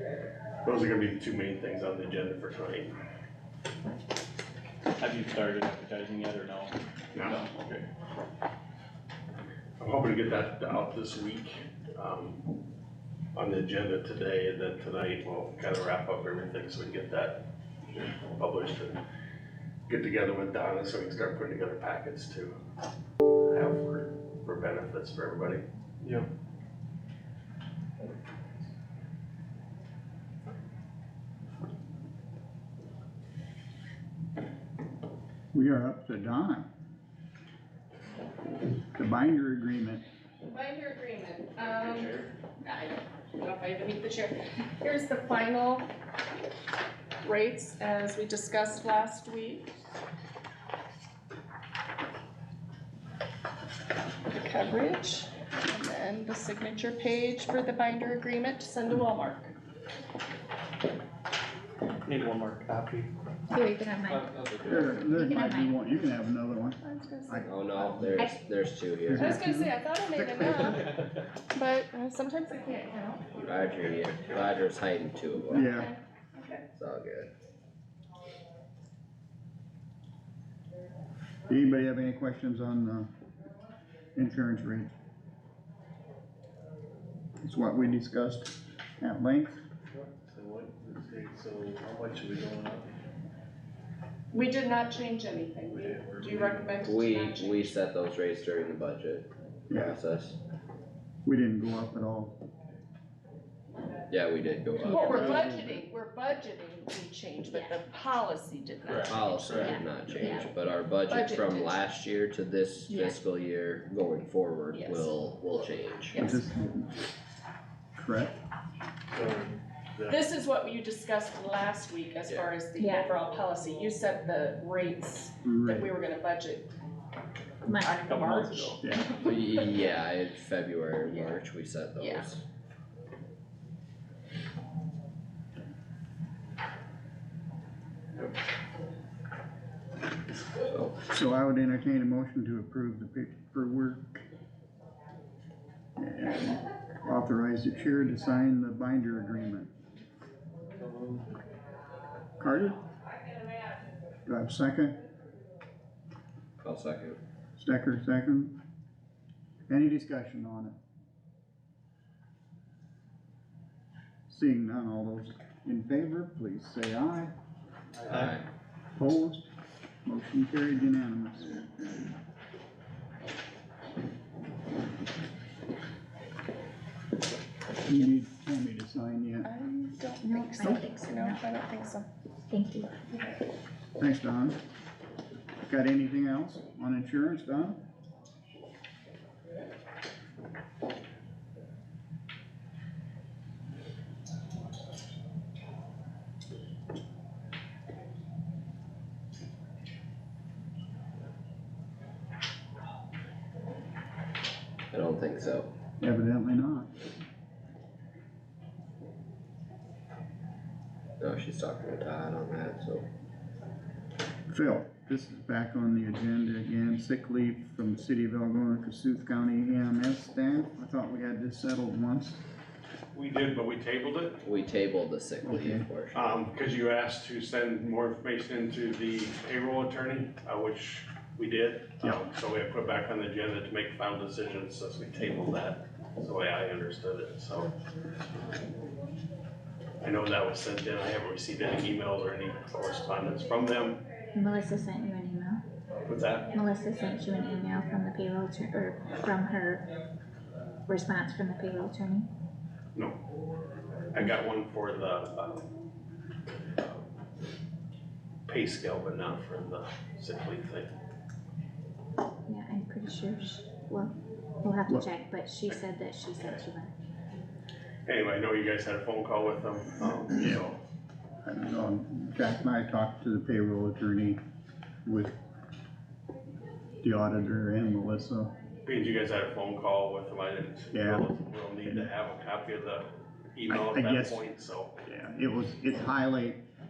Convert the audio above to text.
Those are gonna be the two main things on the agenda for tonight. Have you started advertising yet or no? No. Okay. I'm hoping to get that out this week, um, on the agenda today, and then tonight we'll kind of wrap up everything so we can get that published and get together with Donna so we can start putting together packets to have for, for benefits for everybody. Yep. We are up to Don. The binder agreement, Binder agreement, um, I don't know if I even need the chair. Here's the final rates as we discussed last week. The coverage, and then the signature page for the binder agreement to send to Walmart. Need one more copy. Here, you can have mine. there, there You can might have be mine. one, you can have another one. I was gonna say- Oh no, there's, there's two Is I here. was gonna say, I thought I made enough, but uh, sometimes I can't count. Roger, yeah, Roger's hiding two of them. Yeah, Okay. It's all good. anybody have any questions on the insurance rate? It's what we discussed at length, So what, so how much are we going up? We did not change anything. We didn't work. Do you recommend to We, not change? we set those rates during the budget Yeah. process. we didn't go up at all. Yeah, we did go Well, up. we're budgeting, we're budgeting, we changed, but the policy did not. Correct. Policy did not change, but our budget Budget from did. last year to this Yeah. fiscal year going forward Yes. will, will change. Yes. Is this correct? So the This is what you discussed last week as Yeah. far as the Yeah. overall policy. You set the rates that Right, we were gonna budget on Mine. Couple months March. ago. yeah, Yeah, in February, Yeah. March, we set those. Yeah. So, so I would entertain a motion to approve the paperwork. And authorize the chair to sign the binder agreement. Carter? Do I have a second? I'll second. Stecker, second. Any discussion on it? Seeing none, all those in favor, please say aye. Aye. Opposed? Motion carried unanimous. You need Tammy to sign I yet. don't think I so. don't think so, No, no. I don't think so. Thank you. Thanks, Don. Got anything else on insurance, Don? I don't think so. Evidently not. No, she's talking to Todd on that, so. Phil, this is back on the agenda again, sick leave from the city of Algonah, Cassuth County EMS staff. I thought we had this settled once. We did, but we tabled it, We tabled the sick Okay. leave portion. um, cause you asked to send more information into the payroll attorney, uh, which we did. Yeah. Um, So we have put back on the agenda to make final decisions, since we tabled that, is the way I understood it, so. I know that was sent in, I haven't received any emails or any correspondence from them Melissa sent you an email. with that. Melissa sent you an email from the payroll attorney, or from her response from the payroll attorney. I got one for the, um, pay scale, but not for the sick leave thing. Yeah, I'm pretty sure she, well, we'll have to Well- check, but she said that she sent you one. Anyway, I know you guys had a phone call with them, Oh. um, so, Um, Jack and I talked to the payroll attorney with the auditor and Melissa. being you guys had a phone call with them, I didn't. Yeah. We'll need to have a copy of the email I- I at that guess- point, so. Yeah, it was, it's highly